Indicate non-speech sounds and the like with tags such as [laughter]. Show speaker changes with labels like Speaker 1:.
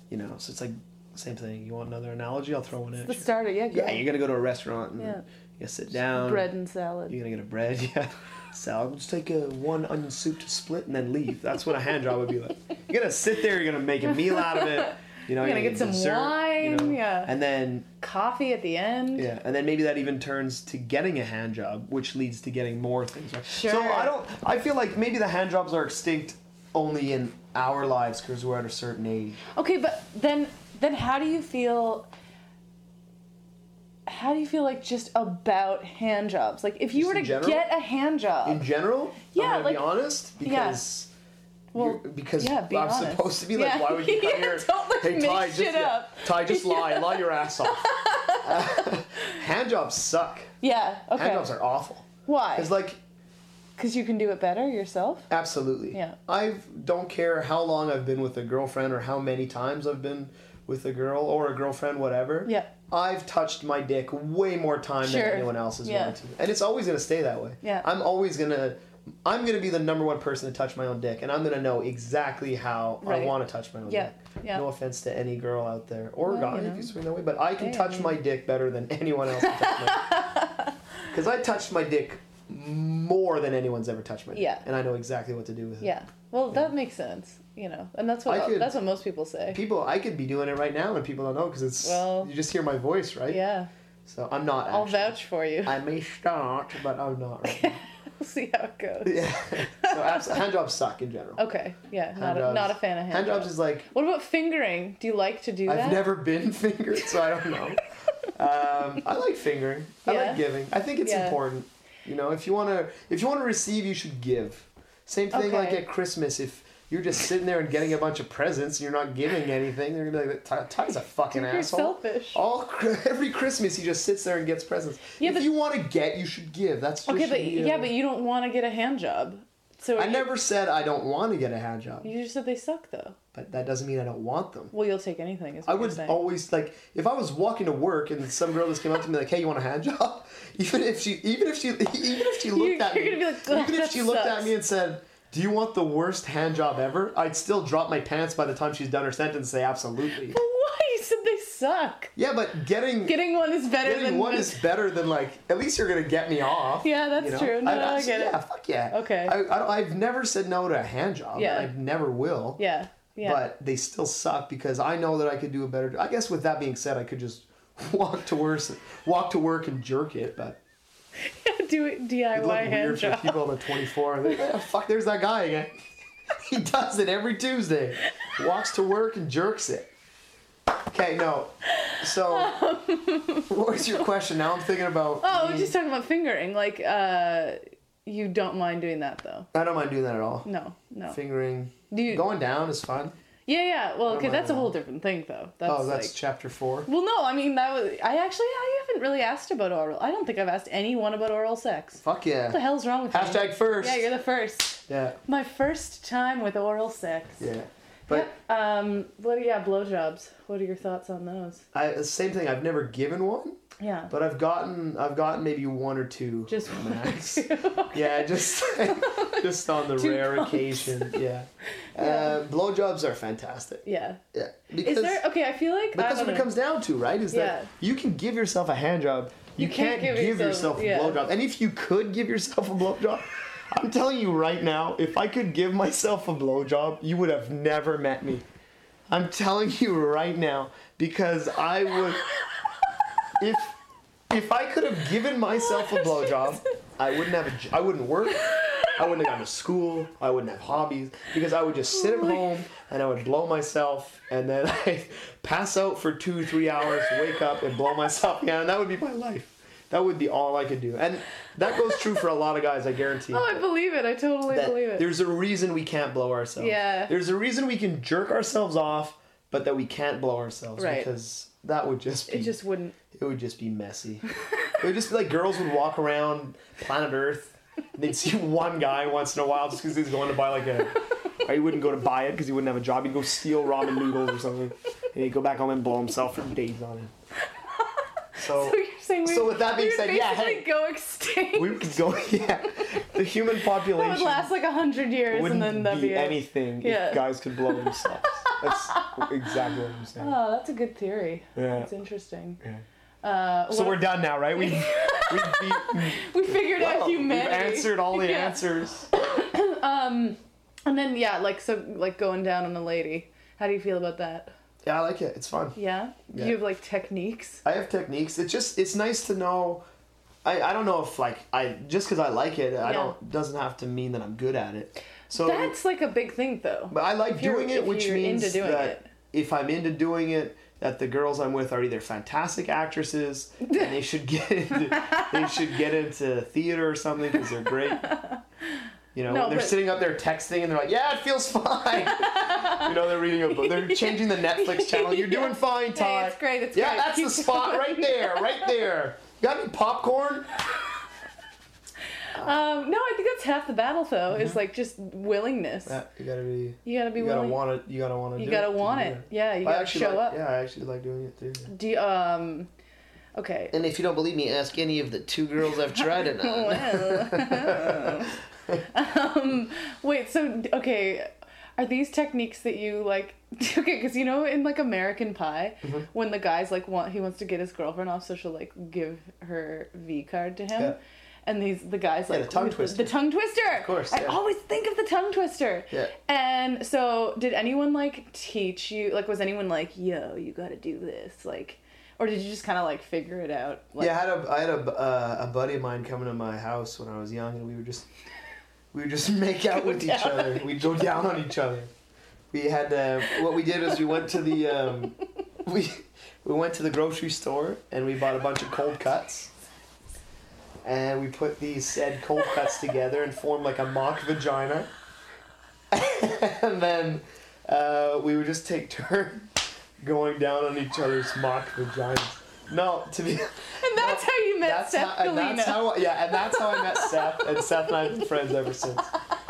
Speaker 1: you know. So it's like same thing. You want another analogy? I'll throw one at
Speaker 2: The
Speaker 1: you. um,
Speaker 2: starter, yeah.
Speaker 1: Yeah,
Speaker 2: good.
Speaker 1: you're gonna go to a restaurant and
Speaker 2: Yeah.
Speaker 1: you you sit down.
Speaker 2: bread and salad.
Speaker 1: You're gonna get a bread, [laughs] yeah. Salad. Just take a one onion soup to split and then leave. That's what a hand job would be like. You're gonna sit there. You're gonna make a meal out of it. You know,
Speaker 2: You're gonna
Speaker 1: you're
Speaker 2: get some
Speaker 1: dessert,
Speaker 2: wine, yeah.
Speaker 1: And then
Speaker 2: Coffee at the end.
Speaker 1: yeah, and then maybe that even turns to getting a hand job, which leads to getting more things. Right? So
Speaker 2: Sure.
Speaker 1: I don't. I feel like maybe the hand jobs are extinct only in our lives because we're at a certain age.
Speaker 2: Okay, but then then how do you feel? How do you feel like just about hand jobs? Like if you
Speaker 1: Just
Speaker 2: were
Speaker 1: in
Speaker 2: to
Speaker 1: general?
Speaker 2: get a hand job,
Speaker 1: In general,
Speaker 2: Yeah,
Speaker 1: I'm gonna
Speaker 2: like-
Speaker 1: be honest because.
Speaker 2: Well,
Speaker 1: you're- because
Speaker 2: yeah, be
Speaker 1: I'm
Speaker 2: honest.
Speaker 1: supposed to be like,
Speaker 2: Yeah.
Speaker 1: why would
Speaker 2: [laughs]
Speaker 1: you come
Speaker 2: Yeah,
Speaker 1: here?
Speaker 2: don't, like,
Speaker 1: hey,
Speaker 2: make
Speaker 1: Ty, just,
Speaker 2: shit
Speaker 1: yeah,
Speaker 2: up."
Speaker 1: Ty, just lie, lie your ass off.
Speaker 2: [laughs]
Speaker 1: [laughs] hand jobs suck.
Speaker 2: yeah, okay.
Speaker 1: Hand jobs are awful.
Speaker 2: Why?
Speaker 1: Because like
Speaker 2: Because you can do it better yourself.
Speaker 1: Absolutely.
Speaker 2: Yeah.
Speaker 1: I don't care how long I've been with a girlfriend or how many times I've been with a girl or a girlfriend, whatever.
Speaker 2: Yeah.
Speaker 1: I've touched my dick way more time
Speaker 2: Sure.
Speaker 1: than anyone else is
Speaker 2: Yeah.
Speaker 1: going to. And it's always going to stay that way.
Speaker 2: Yeah.
Speaker 1: I'm always going to. I'm going to be the number one person to touch my own dick, and I'm going to know exactly how
Speaker 2: Right.
Speaker 1: I want to touch my own
Speaker 2: Yeah.
Speaker 1: dick.
Speaker 2: Yeah.
Speaker 1: No offense to any girl out there or
Speaker 2: Well,
Speaker 1: guy
Speaker 2: you know.
Speaker 1: if you swing that way, but I can
Speaker 2: Hey, I
Speaker 1: touch
Speaker 2: mean-
Speaker 1: my dick better than anyone else. Can touch my
Speaker 2: [laughs]
Speaker 1: Because I touched my dick more than anyone's ever touched my dick,
Speaker 2: Yeah.
Speaker 1: and I know exactly what to do with it.
Speaker 2: Yeah. Well, that makes sense. You know, and that's what
Speaker 1: I could-
Speaker 2: that's what most people say.
Speaker 1: People, I could be doing it right now, and people don't know because it's
Speaker 2: Well-
Speaker 1: you just hear my voice, right?
Speaker 2: Yeah,
Speaker 1: So I'm not.
Speaker 2: I'll
Speaker 1: Actually.
Speaker 2: vouch for you.
Speaker 1: I may start, but I'm not. Right
Speaker 2: [laughs]
Speaker 1: now.
Speaker 2: we'll see how it goes.
Speaker 1: yeah. So abs- hand jobs suck in general.
Speaker 2: Okay. Yeah. Not a,
Speaker 1: jobs-
Speaker 2: not a fan of hand,
Speaker 1: Hand jobs
Speaker 2: jobs.
Speaker 1: is like
Speaker 2: What about fingering? Do you like to do that?
Speaker 1: I've never been [laughs] fingered, so I
Speaker 2: [laughs]
Speaker 1: don't know. um, I like fingering. I
Speaker 2: Yeah?
Speaker 1: like giving. I think it's
Speaker 2: Yeah.
Speaker 1: important. You know, if you wanna, if you wanna receive, you should give. Same thing like
Speaker 2: Okay.
Speaker 1: at Christmas. If you're just sitting there and getting a bunch of presents and you're not giving anything, they're gonna be like, "Ty- "Ty's a fucking
Speaker 2: You're
Speaker 1: asshole."
Speaker 2: selfish.
Speaker 1: All [laughs] every Christmas, he just sits there and gets presents.
Speaker 2: Yeah,
Speaker 1: if
Speaker 2: but-
Speaker 1: you want to get, you should give. That's just
Speaker 2: Okay, but
Speaker 1: the, uh,
Speaker 2: yeah, but you don't want to get a hand job. So
Speaker 1: I
Speaker 2: you-
Speaker 1: never said I don't want to get a hand job,
Speaker 2: You just said they suck though.
Speaker 1: but that doesn't mean I don't want them.
Speaker 2: Well, you'll take anything. Is what
Speaker 1: I
Speaker 2: you're
Speaker 1: would
Speaker 2: saying.
Speaker 1: always like if I was walking to work and some girl just came up to me like, "Hey, you want a hand job?" [laughs] Even if she, even if she, [laughs] even if she looked
Speaker 2: You're-
Speaker 1: at
Speaker 2: you're
Speaker 1: me,
Speaker 2: gonna be like, "Ugh,
Speaker 1: even if
Speaker 2: that
Speaker 1: she looked
Speaker 2: sucks."
Speaker 1: at me and said, "Do you want the worst hand job ever?" I'd still drop my pants by the time she's done her sentence. and Say, "Absolutely."
Speaker 2: But [laughs] why you said they suck?
Speaker 1: Yeah, but getting
Speaker 2: Getting one is better
Speaker 1: getting
Speaker 2: than
Speaker 1: one is better than like at least you're gonna get me off.
Speaker 2: Yeah, that's true. No, I
Speaker 1: abs-
Speaker 2: get it.
Speaker 1: Yeah, fuck yeah.
Speaker 2: Okay.
Speaker 1: I, I don't, I've never said no to a hand job. and
Speaker 2: Yeah.
Speaker 1: I never will.
Speaker 2: Yeah, yeah.
Speaker 1: But they still suck because I know that I could do a better. I guess with that being said, I could just [laughs] walk to work, walk to work and jerk it. But
Speaker 2: [laughs] do it
Speaker 1: it'd look
Speaker 2: DIY hand
Speaker 1: weird for
Speaker 2: job.
Speaker 1: people on the twenty four. Like, "Ah, fuck, there's that guy again. [laughs] he does it every Tuesday. Walks to work and jerks it. Okay, no. So,
Speaker 2: [laughs]
Speaker 1: what was your question? Now I'm thinking about.
Speaker 2: [laughs] Oh, we're
Speaker 1: me-
Speaker 2: just talking about fingering. Like, uh, you don't mind doing that though.
Speaker 1: I don't mind doing that at all.
Speaker 2: No, no.
Speaker 1: Fingering.
Speaker 2: Do you-
Speaker 1: Going down is fun.
Speaker 2: yeah, yeah. Well, okay,
Speaker 1: mind
Speaker 2: that's a
Speaker 1: at
Speaker 2: whole
Speaker 1: all.
Speaker 2: different thing though. That's
Speaker 1: oh, that's
Speaker 2: like.
Speaker 1: chapter four.
Speaker 2: well, no, I mean that was. I actually, I haven't really asked about oral. I don't think I've asked anyone about oral sex.
Speaker 1: Fuck
Speaker 2: What the
Speaker 1: yeah.
Speaker 2: hell's wrong with me?
Speaker 1: Hashtag first.
Speaker 2: Yeah, you're the first.
Speaker 1: yeah.
Speaker 2: My first time with oral sex.
Speaker 1: Yeah. But
Speaker 2: yeah, um, what? Yeah, blowjobs. What are your thoughts on those?
Speaker 1: I same thing. I've never given one,
Speaker 2: Yeah.
Speaker 1: but I've gotten I've gotten maybe one or two.
Speaker 2: Just one or
Speaker 1: max.
Speaker 2: two. [laughs]
Speaker 1: yeah, just [laughs] just on the
Speaker 2: Two
Speaker 1: rare
Speaker 2: pumps.
Speaker 1: occasion. Yeah. Uh, blowjobs are fantastic.
Speaker 2: yeah.
Speaker 1: Yeah. Because
Speaker 2: Is there? Okay, I feel like
Speaker 1: but
Speaker 2: I
Speaker 1: that's
Speaker 2: don't
Speaker 1: what it
Speaker 2: know.
Speaker 1: comes down to, right? Is
Speaker 2: Yeah.
Speaker 1: that you can give yourself a hand job. You, can't, give, yourself, a
Speaker 2: yeah.
Speaker 1: blowjob. And if you could give yourself a blowjob, I'm telling you right now, if I could give myself a blowjob, you would have never met me. I'm telling you right now, because I would if if I could have given myself a blowjob, I wouldn't have a, j- I wouldn't work. I wouldn't have gone to school. I wouldn't have hobbies because I would just
Speaker 2: Oh
Speaker 1: sit at home and I would blow myself and then [laughs] I pass out for two, three hours, wake up and blow myself again. And that would be my life. That would be all I could do. And that goes true for a lot of guys, I guarantee.
Speaker 2: [laughs] [laughs] Oh, I believe it. I totally
Speaker 1: that
Speaker 2: believe it.
Speaker 1: There's a reason we can't blow ourselves.
Speaker 2: Yeah.
Speaker 1: There's a reason we can jerk ourselves off, but that we can't blow ourselves
Speaker 2: Right.
Speaker 1: because that would just be
Speaker 2: It just wouldn't. [laughs]
Speaker 1: it would just be messy. it would just be like girls would walk around planet Earth. And they'd see one guy once in a while just because he's going to buy like a. Or he wouldn't go to buy it because he wouldn't have a job. He'd go steal ramen noodles or something, and he'd go back home and blow himself for days on it. So
Speaker 2: [laughs] So you're saying we
Speaker 1: So with that being
Speaker 2: we would
Speaker 1: said, yeah,
Speaker 2: basically
Speaker 1: hey.
Speaker 2: go extinct.
Speaker 1: we could go. [laughs] Yeah, the human
Speaker 2: [laughs] That
Speaker 1: population
Speaker 2: would last like a hundred years,
Speaker 1: wouldn't
Speaker 2: and then that'd
Speaker 1: be,
Speaker 2: be, it.
Speaker 1: anything
Speaker 2: Yeah.
Speaker 1: if guys could blow themselves. That's exactly what I'm saying.
Speaker 2: Oh, that's a good theory.
Speaker 1: Yeah.
Speaker 2: That's interesting.
Speaker 1: Yeah.
Speaker 2: Uh,
Speaker 1: So
Speaker 2: what-
Speaker 1: we're done now, right? We we beat
Speaker 2: [laughs] we figured
Speaker 1: well,
Speaker 2: out
Speaker 1: we've
Speaker 2: humanity.
Speaker 1: answered all the
Speaker 2: Yeah.
Speaker 1: answers.
Speaker 2: Um, and then yeah, like so, like going down on a lady. How do you feel about that?
Speaker 1: Yeah, I like it. It's fun.
Speaker 2: Yeah. Do
Speaker 1: Yeah.
Speaker 2: you have like techniques?
Speaker 1: I have techniques. It's just it's nice to know. I, I don't know if like I just because I like it I
Speaker 2: Yeah.
Speaker 1: don't doesn't have to mean that I'm good at it. So
Speaker 2: That's like a big thing, though.
Speaker 1: but I like
Speaker 2: if you're-
Speaker 1: doing it,
Speaker 2: if
Speaker 1: which
Speaker 2: you're
Speaker 1: means
Speaker 2: into doing
Speaker 1: that
Speaker 2: it.
Speaker 1: if I'm into doing it, that the girls I'm with are either fantastic actresses and
Speaker 2: [laughs]
Speaker 1: they should get into, they should get into theater or something because they're great. You know,
Speaker 2: No,
Speaker 1: they're
Speaker 2: but-
Speaker 1: sitting up there texting and they're like, "Yeah, it feels fine." you know, they're reading a book. They're changing the Netflix channel.
Speaker 2: [laughs]
Speaker 1: You're doing fine, Todd.
Speaker 2: it's great, it's
Speaker 1: yeah,
Speaker 2: great.
Speaker 1: that's the spot right there, right there. You got any popcorn?
Speaker 2: Um, no, I think that's half the battle, though. Is like just willingness.
Speaker 1: Yeah, you gotta be.
Speaker 2: You gotta be
Speaker 1: You gotta
Speaker 2: willing.
Speaker 1: want it. You gotta want to.
Speaker 2: you gotta want it. Yeah, you gotta show up.
Speaker 1: Yeah, I actually like doing it too.
Speaker 2: Do you, um,
Speaker 1: [laughs]
Speaker 2: okay.
Speaker 1: And if you don't believe me, ask any of the two girls I've tried it
Speaker 2: [laughs] Well.
Speaker 1: [laughs]
Speaker 2: [laughs] um, wait. So okay, are these techniques that you like? [laughs] Okay, because you know in like American Pie,
Speaker 1: Mm-hmm.
Speaker 2: when the guy's like want he wants to get his girlfriend off, so she'll like give her V card to him.
Speaker 1: Yeah.
Speaker 2: And these the guys
Speaker 1: Yeah,
Speaker 2: like
Speaker 1: the tongue
Speaker 2: with
Speaker 1: twister.
Speaker 2: The, tongue twister. Of
Speaker 1: course,
Speaker 2: I
Speaker 1: yeah.
Speaker 2: always think of the tongue twister.
Speaker 1: Yeah.
Speaker 2: And so, did anyone like teach you? Like, was anyone like, "Yo, you got to do this," like, or did you just kind of like figure it out? Like,
Speaker 1: yeah, I had a I had a, uh, a buddy of mine coming to my house when I was young, and we would just we would just [laughs] make out with each
Speaker 2: down
Speaker 1: other. We'd go down on each other. We had uh, what we did is we went to the um, [laughs] we we went to the grocery store and we bought a bunch of cold cuts. And we put these said cold cuts together and formed like a mock vagina. [laughs] and then uh, we would just take turns [laughs] going down on each other's mock vaginas. No, to be
Speaker 2: [laughs] And that's how you met
Speaker 1: that's
Speaker 2: Seth
Speaker 1: how, and that's
Speaker 2: Galina.
Speaker 1: how yeah, and that's how I met Seth, and Seth and I have been friends ever since.